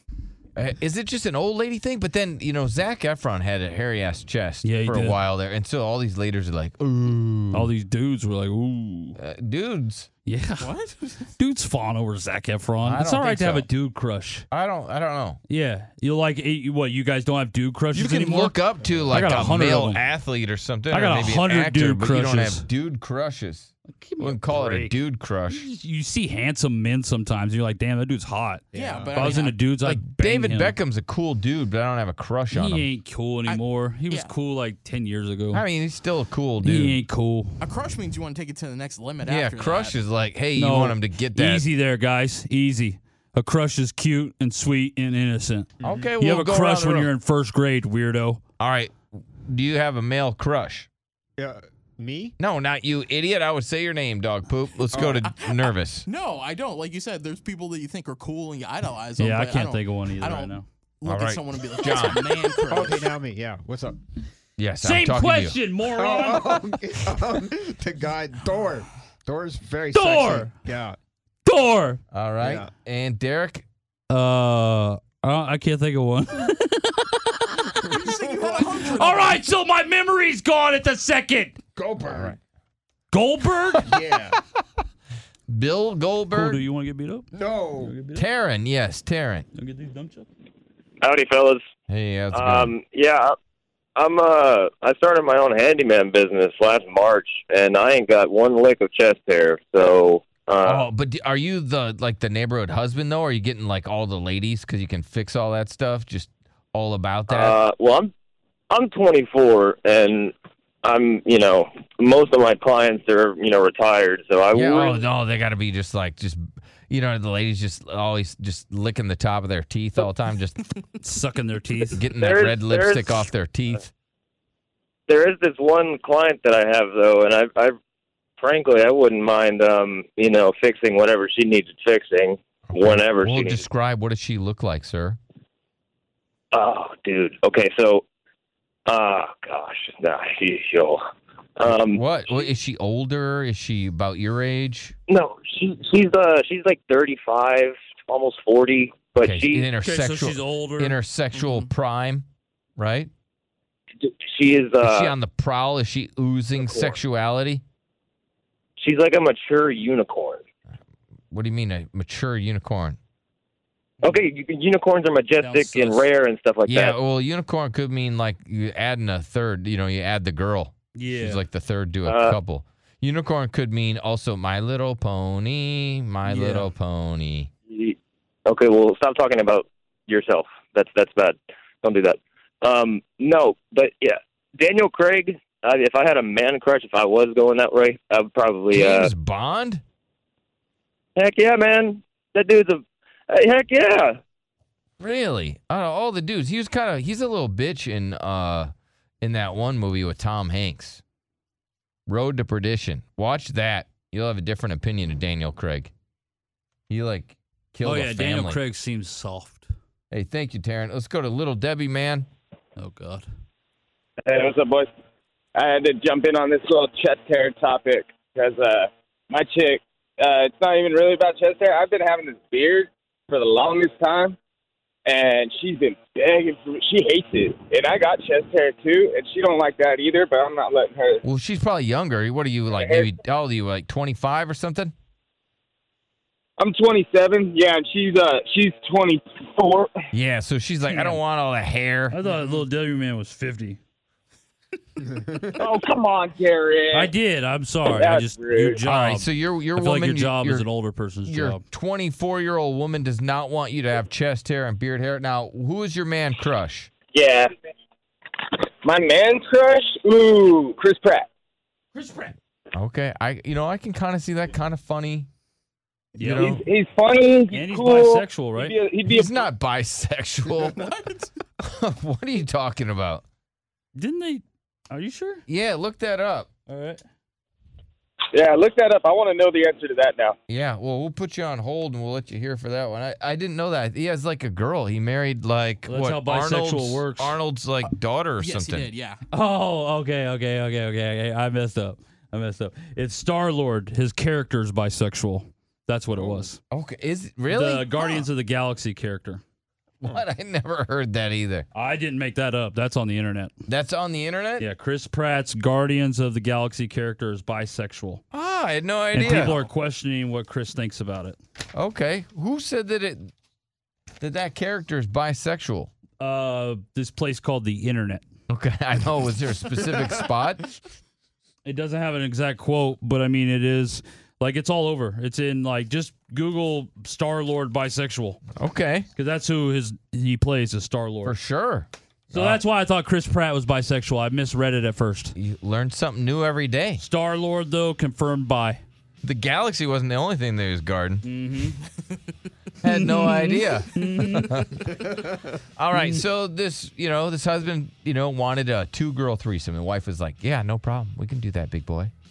Uh, Is it just an old lady thing? But then you know, Zach Efron had a hairy ass chest Yeah, he for did. a while there, and so all these leaders are like, "Uh, "Ooh, All these dudes were like, Hmm. ooh. uh, dudes, Yeah. What? Dudes fawn over Zach Efron. I it's don't all right think to have so. a dude crush. I don't, I don't know." Yeah. You like, eh, what, you guys don't have dude crushes You can anymore? look up to like got a a hundred of male them. athlete or something. I or got a maybe an hundred actor, dude but you don't crushes. have dude crushes. Give me a Wouldn't call it a break. dude crush. you see handsome men sometimes. And you're like, damn, that dude's hot. Yeah, but if I, I was mean, into dudes, Like I'd bang David him. Beckham's a cool dude, but I don't have a crush on He him. ain't cool anymore. he was yeah. cool like ten years ago. I mean, he's still a cool he dude. ain't cool. A crush means you want to take it to the next limit. Yeah, after crush that. is like, hey, you No. want him to get that. Easy there, guys. Easy. A crush is cute and sweet and innocent. Okay, You we'll have go a around crush the when room. you're in first grade, weirdo. All right, do you have a male crush? Uh, me? No, not you, idiot. I would say your name, dog poop. Let's go to nervous. No, I don't. Like you said, there's people that you think are cool and you idolize them. Yeah, I but can't don't think of one either I right don't- now. Look All at right. someone and be like, John, man, Oh, okay, crush. now me. Yeah. What's up? Yes, I'm Same talking to you. question, moron. Oh, okay. Um, the guy Thor. Thor's very Thor! sexy. Yeah. Door. All right, Yeah. and Derek. Uh, uh, I can't think of one. You said you had a hundred. All right, so my memory's gone at the second. Goldberg. Goldberg. Yeah. Bill cool, Goldberg, do you want to get beat up? No. Taryn. Yes, Taryn. Don't get these dumb chucks. Howdy, fellas. Hey, how's it going? Um, yeah, I'm. Uh, I started my own handyman business last March, and I ain't got one lick of chest hair. So, uh, oh, but d- are you the like the neighborhood husband though? Or are you getting like all the ladies because you can fix all that stuff? Just all about that. uh, well, I'm I'm 24, and I'm you know most of my clients are you know retired, so I yeah. Oh really- no, they got to be just like just you know the ladies just always just licking the top of their teeth all the time, just Sucking their teeth. getting that There's- red there's- lipstick off their teeth. there is this one client that I have though, and I I frankly I wouldn't mind um you know fixing whatever she needs fixing whenever Well, she needs describe what does she look like, sir? Oh, dude. Okay, so, uh, gosh, nah, she, she'll, um, What What- is she older? Is she about your age? no, she, she's, uh, she's like 35, almost 40, but okay, she, in her Okay, so she's sexual older. Mm-hmm. in her sexual prime, right? she is, is she uh, on the prowl? Is she oozing course. sexuality? she's like a mature unicorn. What do you mean a mature unicorn? Okay, u- unicorns are majestic Sounds and sus. rare and stuff like yeah, that. well, unicorn could mean like you adding a third. You know, you add the girl. Yeah. She's like the third to a Uh, couple. Unicorn could mean also my little pony, my Yeah. little pony. Ye- Okay, well, stop talking about yourself. That's that's bad. Don't do that. Um, no, but yeah, Daniel Craig. Uh, if I had a man crush, if I was going that way, I would probably. Uh, James Bond? heck yeah, man. That dude's a. Hey, heck yeah. Really? Out of all the dudes, he was kind of he's a little bitch in uh in that one movie with Tom Hanks. Road to Perdition. Watch that. You'll have a different opinion of Daniel Craig. He like killed oh a yeah, family. Daniel Craig seems soft. Hey, thank you, Taryn. Let's go to Little Debbie, man. Oh god. Hey, what's up, boys? I had to jump in on this little chest hair topic because uh, my chick, uh, it's not even really about chest hair. I've been having this beard for the longest time, and she's been begging for She hates it, and I got chest hair too, and she don't like that either. But I'm not letting her. Well, she's probably younger. What are you like? Hey. Maybe how old are you? Like twenty five or something? I'm 27, yeah, and she's uh she's 24. Yeah. So she's like, I don't want all the hair. I thought little W man was fifty. oh come on, Garrett. I did. I'm sorry. I That's just your rude. job. All right. So your your I feel woman like your you- job your- is an older person's your job. 24 year old woman does not want you to have chest hair and beard hair. Now, who is your man crush? Yeah. My man crush, ooh, Chris Pratt. Okay, I you know I can kind of see that kind of funny. You Yeah. know, He's funny. He's And he's cool. bisexual, right? He'd be a, he'd be a he's not bisexual. what are you talking about? Didn't they? Are you sure? Yeah, look that up. All right. Yeah, look that up. I want to know the answer to that now. Yeah, well, we'll put you on hold and we'll let you hear for that one. I, I didn't know that he has like a girl. He married like Well, what that's how bisexual Arnold's, works. Uh, Arnold's like daughter or yes, something. he did. Yeah. Oh, okay, okay, okay, okay. okay. I messed up. I messed up. It's Star Lord. His character is bisexual. That's what it was. Okay, is really The Guardians of the Galaxy character. what? I never heard that either. I didn't make that up. That's on the internet. That's on the internet. Yeah, Chris Pratt's Guardians of the Galaxy character is bisexual. Ah, I had no And idea. people are questioning what Chris thinks about it. Okay. Who said that it that that character is bisexual? Uh, this place called the internet. Okay, I know. Was there a specific spot? It doesn't have an exact quote, but I mean, it is like it's all over. It's in like just Google Star Lord bisexual Okay, because that's who his he plays as Star for Lord. sure. So that's why I thought Chris Pratt was bisexual. I misread it at first. You learn something new every day. Star Lord though confirmed by. The galaxy wasn't the only thing that he was guarding. Had no idea. All right, so this, you know, this husband, you know, wanted a two-girl threesome, and wife was like, "Yeah, no problem. We can do that, big boy.